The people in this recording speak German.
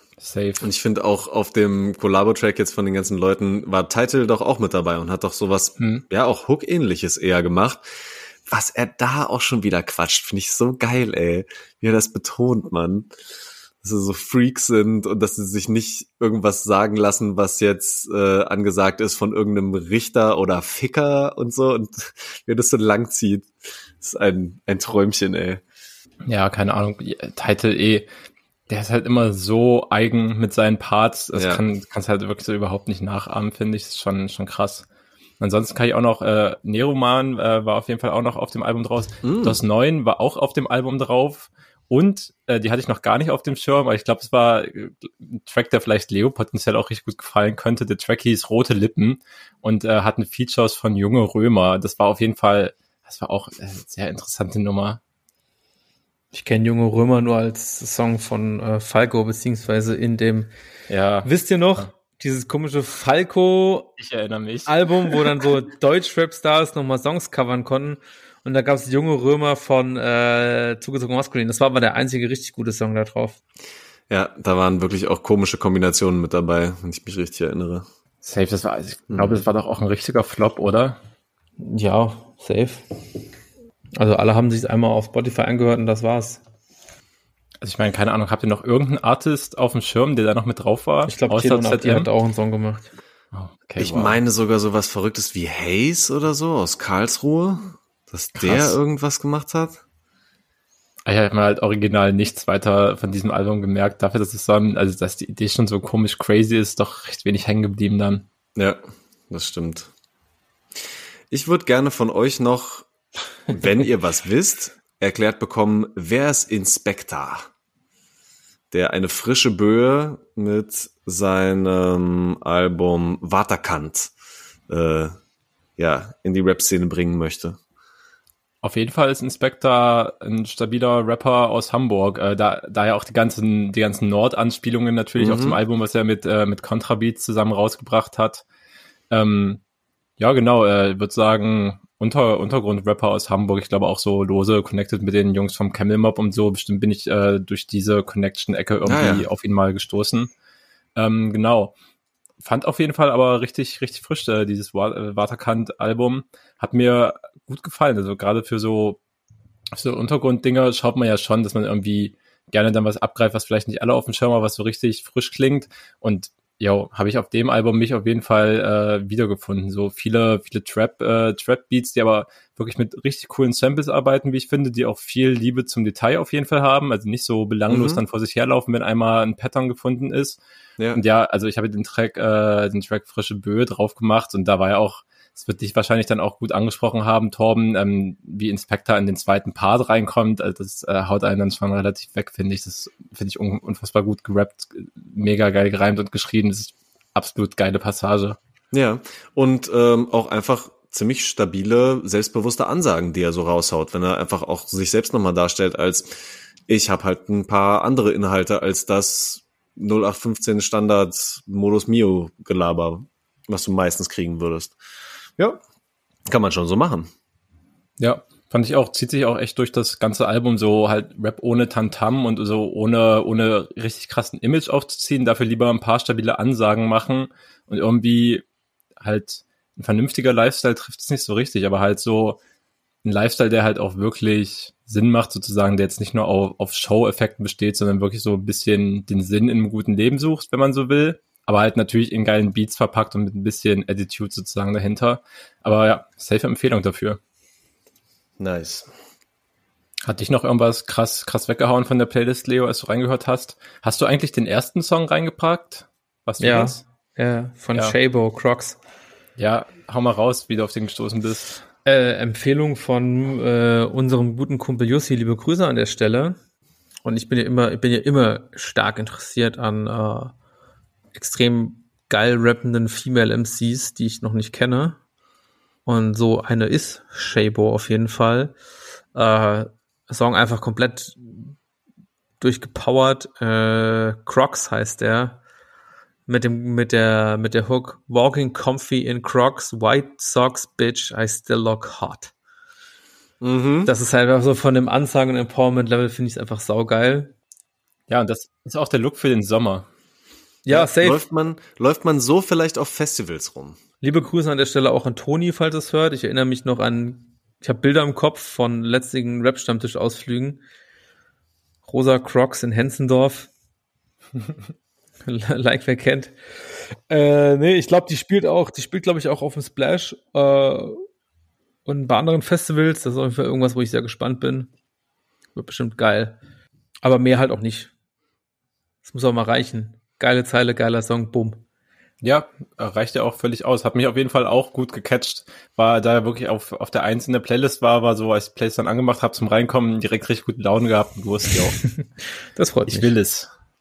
Safe. Und ich finde auch auf dem Collabo-Track jetzt von den ganzen Leuten war Title doch auch mit dabei und hat doch sowas, hm. ja, auch Hook-ähnliches eher gemacht. Was er da auch schon wieder quatscht, finde ich so geil, ey. Wie er das betont, man dass sie so Freaks sind und dass sie sich nicht irgendwas sagen lassen, was jetzt äh, angesagt ist von irgendeinem Richter oder Ficker und so und wie das so lang zieht. ist ein, ein Träumchen, ey. Ja, keine Ahnung. Title E, der ist halt immer so eigen mit seinen Parts. Das ja. kann, kannst halt wirklich so überhaupt nicht nachahmen, finde ich. Das ist schon, schon krass. Ansonsten kann ich auch noch, äh, Neroman äh, war auf jeden Fall auch noch auf dem Album draus. Mm. Das 9 war auch auf dem Album drauf. Und äh, die hatte ich noch gar nicht auf dem Schirm, aber ich glaube, es war äh, ein Track, der vielleicht Leo potenziell auch richtig gut gefallen könnte. Der Track hieß Rote Lippen und äh, hatten Features von Junge Römer. Das war auf jeden Fall, das war auch eine sehr interessante Nummer. Ich kenne Junge Römer nur als Song von äh, Falco, beziehungsweise in dem, ja. wisst ihr noch, dieses komische Falco ich erinnere mich. Album, wo dann so Deutsch-Rap-Stars nochmal Songs covern konnten. Und da gab es junge Römer von äh, Zugezogen Maskulin. Das war aber der einzige richtig gute Song da drauf. Ja, da waren wirklich auch komische Kombinationen mit dabei, wenn ich mich richtig erinnere. Safe, das war, ich glaube, das war doch auch ein richtiger Flop, oder? Ja, safe. Also alle haben sich einmal auf Spotify angehört und das war's. Also ich meine, keine Ahnung, habt ihr noch irgendeinen Artist auf dem Schirm, der da noch mit drauf war? Ich glaube, Tino hat auch einen Song gemacht. Oh, okay, ich wow. meine sogar sowas Verrücktes wie Hayes oder so aus Karlsruhe, dass der Krass. irgendwas gemacht hat. Ich habe mir halt original nichts weiter von diesem Album gemerkt. Dafür, dass es ein- also dass die Idee schon so komisch crazy ist, doch recht wenig hängen geblieben dann. Ja, das stimmt. Ich würde gerne von euch noch, wenn ihr was wisst, erklärt bekommen, wer ist Inspector? Der eine frische Böe mit seinem Album Waterkant äh, ja, in die Rap-Szene bringen möchte. Auf jeden Fall ist Inspector ein stabiler Rapper aus Hamburg, äh, da, da ja auch die ganzen, die ganzen Nord-Anspielungen natürlich auf Mhm. dem Album, was er mit, äh, mit Contrabeats zusammen rausgebracht hat. Ähm, ja, genau, äh, ich würde sagen, Unter, Untergrund-Rapper aus Hamburg, ich glaube auch so lose connected mit den Jungs vom Camel Mob und so. Bestimmt bin ich äh, durch diese Connection-Ecke irgendwie Ah, ja. auf ihn mal gestoßen. Ähm, genau. Fand auf jeden Fall aber richtig, richtig frisch, äh, dieses äh, Waterkant-Album. Hat mir gut gefallen. Also gerade für so, so Untergrunddinger schaut man ja schon, dass man irgendwie gerne dann was abgreift, was vielleicht nicht alle auf dem Schirm haben, was so richtig frisch klingt. Und ja, habe ich auf dem Album mich auf jeden Fall äh, wiedergefunden. So viele, viele Trap, äh, Trap-Beats, die aber wirklich mit richtig coolen Samples arbeiten, wie ich finde, die auch viel Liebe zum Detail auf jeden Fall haben. Also nicht so belanglos Mhm. dann vor sich herlaufen, wenn einmal ein Pattern gefunden ist. Ja, Und ja, also ich habe den Track, äh, den Track Frische Böe drauf gemacht und da war ja auch, es wird dich wahrscheinlich dann auch gut angesprochen haben, Torben, ähm, wie Inspector in den zweiten Part reinkommt. Also das äh, haut einen dann schon relativ weg, finde ich. Das finde ich un unfassbar gut gerappt, mega geil gereimt und geschrieben. Das ist absolut geile Passage. ja. Und ähm, auch einfach ziemlich stabile, selbstbewusste Ansagen, die er so raushaut, wenn er einfach auch sich selbst nochmal darstellt als ich habe halt ein paar andere Inhalte als das 0815 Standard Modus Mio Gelaber, was du meistens kriegen würdest. Ja, kann man schon so machen. Ja, fand ich auch, zieht sich auch echt durch das ganze Album so halt Rap ohne Tantam und so ohne, ohne richtig krassen Image aufzuziehen, dafür lieber ein paar stabile Ansagen machen und irgendwie halt ein vernünftiger Lifestyle trifft es nicht so richtig, aber halt so ein Lifestyle, der halt auch wirklich Sinn macht, sozusagen, der jetzt nicht nur auf, auf Show-Effekten besteht, sondern wirklich so ein bisschen den Sinn in einem guten Leben sucht, wenn man so will. Aber halt natürlich in geilen Beats verpackt und mit ein bisschen Attitude sozusagen dahinter. Aber ja, safe Empfehlung dafür. Nice. Hat dich noch irgendwas krass, krass weggehauen von der Playlist, Leo, als du reingehört hast? Hast du eigentlich den ersten Song reingepackt? Was du Ja. das? Ja, von Ja. Shabo, Crocs. Ja, hau mal raus, wie du auf den gestoßen bist. Äh, Empfehlung von äh, unserem guten Kumpel Jussi, liebe Grüße an der Stelle. Und ich bin ja immer, ich bin ja immer stark interessiert an äh, extrem geil rappenden Female MCs, die ich noch nicht kenne. Und so eine ist Shabo auf jeden Fall. Äh, Song einfach komplett durchgepowert. Äh, Crocs heißt der. Mit dem, mit der, mit der Hook Walking comfy in Crocs, White Socks, Bitch, I still look hot. Mhm. Das ist halt einfach so von dem Ansagen- und Empowerment-Level finde ich es einfach saugeil. Ja, und das ist auch der Look für den Sommer. Ja, safe. Läuft man, läuft man so vielleicht auf Festivals rum? Liebe Grüße an der Stelle auch an Toni, falls es hört. Ich erinnere mich noch an, ich habe Bilder im Kopf von letztigen Rap-Stammtisch-Ausflügen. Rosa Crocs in Hensendorf. like wer kennt. Äh, nee, ich glaube, die spielt auch, die spielt, glaube ich, auch auf dem Splash äh, und bei anderen Festivals. Das ist auf jeden Fall irgendwas, wo ich sehr gespannt bin. Wird bestimmt geil. Aber mehr halt auch nicht. Das muss auch mal reichen. Geile Zeile, geiler Song, bumm. Ja, reicht ja auch völlig aus. Hat mich auf jeden Fall auch gut gecatcht. War da er wirklich auf, auf der Eins in der Playlist war, war so, als ich Playlist dann angemacht habe zum Reinkommen, direkt richtig gute Laune gehabt und wusste ja auch, Das freut mich. ich will es.